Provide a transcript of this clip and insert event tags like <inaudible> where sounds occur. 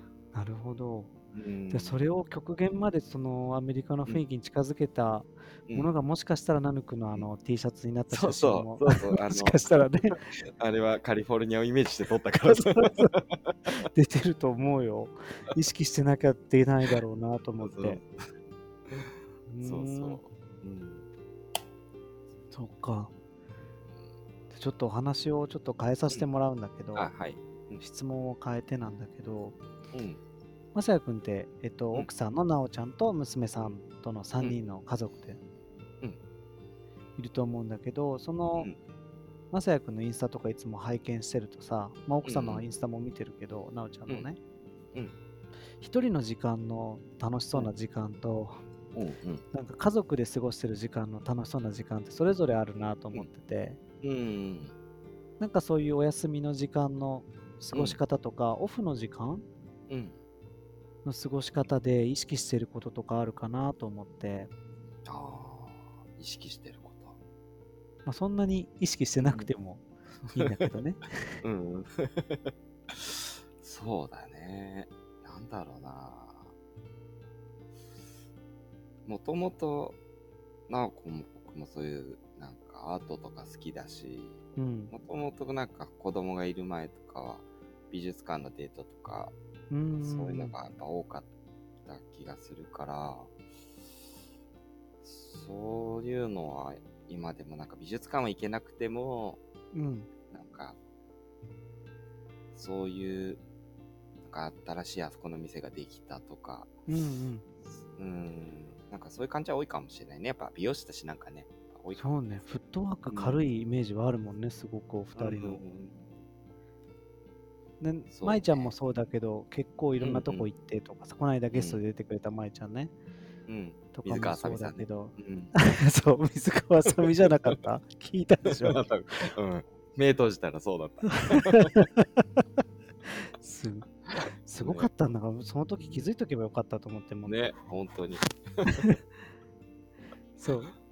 なるほど。うんでそれを極限までそのアメリカの雰囲気に近づけたうんものがもしかしたらナヌクのあの T シャツになったそ写う真そもうそうそうあもしのかしたらね <laughs> あれはカリフォルニアをイメージして撮ったからそうそう出てると思うよ意識してなきゃ出ないだろうなと思 <laughs> ってそうーそんう。うんそっかちょっとお話をちょっと変えさせてもらうんだけど、あ、はい。質問を変えてなんだけどうん。まさやくんって、えっと、うん奥さんのなおちゃんと娘さんとの3人の家族でうんいると思うんだけど、そのうんまさやくんのインスタとかいつも拝見してるとさ、まあ、奥さんうんのうんインスタも見てるけど、なおちゃんのね、うんうん一人の時間の楽しそうな時間と、うんうん。なんか家族で過ごしてる時間の楽しそうな時間ってそれぞれあるなと思ってて、うん。なんかそういうお休みの時間の過ごし方とか、オフの時間うん。の過ごし方で意識してることとかあるかなと思って、ああ、意識してるこまあ、そんなに意識してなくてもいいんだけど <laughs> ね。と。うん。そうだね。なんだろうな。もともと、なおこも僕もそういう、なんかアートとか好きだし、うん。もともとなんか子供がいる前とかは、美術館のデートとか、うん。そういうのがやっぱ多かった気がするから、そういうのは今でもなんか美術館は行けなくても、うん。なんか、そういう、なんか新しいあそこの店ができたとか、うんうん。うん、なんかそういう感じは多いかもしれないね。やっぱ美容師だしなんかね、多いかそうね。フットワーク軽いイメージはあるもんね、すごくお二も人うんのう。んねそうね舞ちゃんもそうだけど、結構いろんなとこ行ってとかさ、この間ゲストで出てくれた舞ちゃんね、うん。とか水川もあさそうみさだんねけど、 <laughs> うん。そう、水川あさみじゃなかった聞いたでしょ。うん。目閉じたらそうだった。 <laughs> すすごかったんだから、その時気づいとけばよかったと思ってもんね、本当に。そう。うん